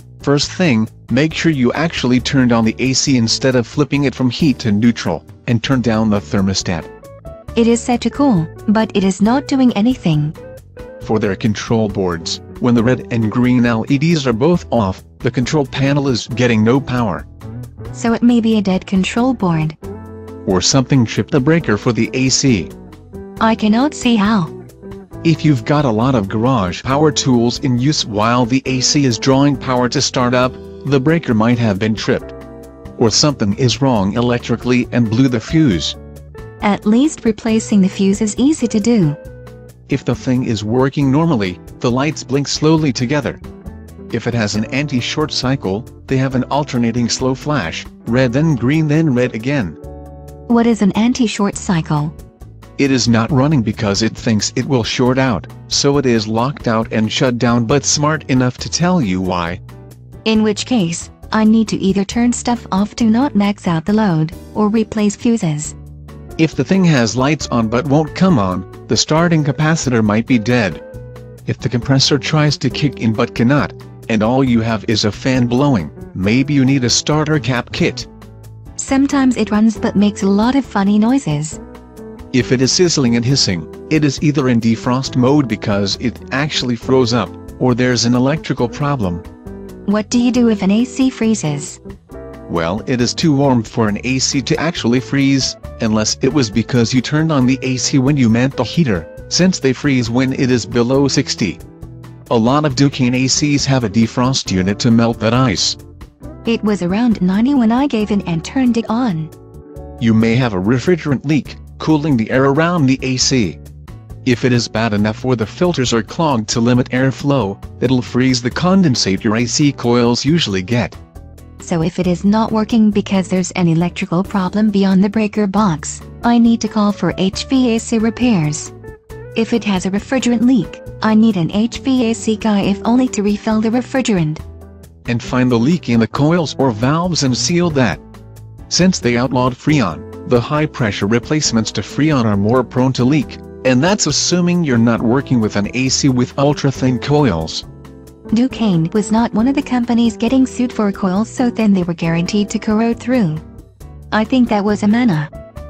First thing, make sure you actually turned on the AC instead of flipping it from heat to neutral, and turn down the thermostat. It is set to cool, but it is not doing anything. For their control boards, when the red and green LEDs are both off, the control panel is getting no power. So it may be a dead control board. Or something tripped the breaker for the AC. I cannot see how. If you've got a lot of garage power tools in use while the AC is drawing power to start up, the breaker might have been tripped. Or something is wrong electrically and blew the fuse. At least replacing the fuse is easy to do. If the thing is working normally, the lights blink slowly together. If it has an anti-short cycle, they have an alternating slow flash, red then green then red again. What is an anti-short cycle? It is not running because it thinks it will short out, so it is locked out and shut down but smart enough to tell you why. In which case, I need to either turn stuff off to not max out the load, or replace fuses. If the thing has lights on but won't come on, the starting capacitor might be dead. If the compressor tries to kick in but cannot, and all you have is a fan blowing, maybe you need a starter cap kit. Sometimes it runs but makes a lot of funny noises. If it is sizzling and hissing, it is either in defrost mode because it actually froze up, or there's an electrical problem. What do you do if an AC freezes? Well, it is too warm for an AC to actually freeze, unless it was because you turned on the AC when you meant the heater, since they freeze when it is below 60. A lot of Ducane ACs have a defrost unit to melt that ice. It was around 90 when I gave in and turned it on. You may have a refrigerant leak, cooling the air around the AC. If it is bad enough where the filters are clogged to limit airflow, it'll freeze the condensate your AC coils usually get. So if it is not working because there's an electrical problem beyond the breaker box, I need to call for HVAC repairs. If it has a refrigerant leak, I need an HVAC guy if only to refill the refrigerant. And find the leak in the coils or valves and seal that. Since they outlawed Freon, the high-pressure replacements to Freon are more prone to leak, and that's assuming you're not working with an AC with ultra-thin coils. Ducane was not one of the companies getting sued for coils so thin they were guaranteed to corrode through. I think that was Amana.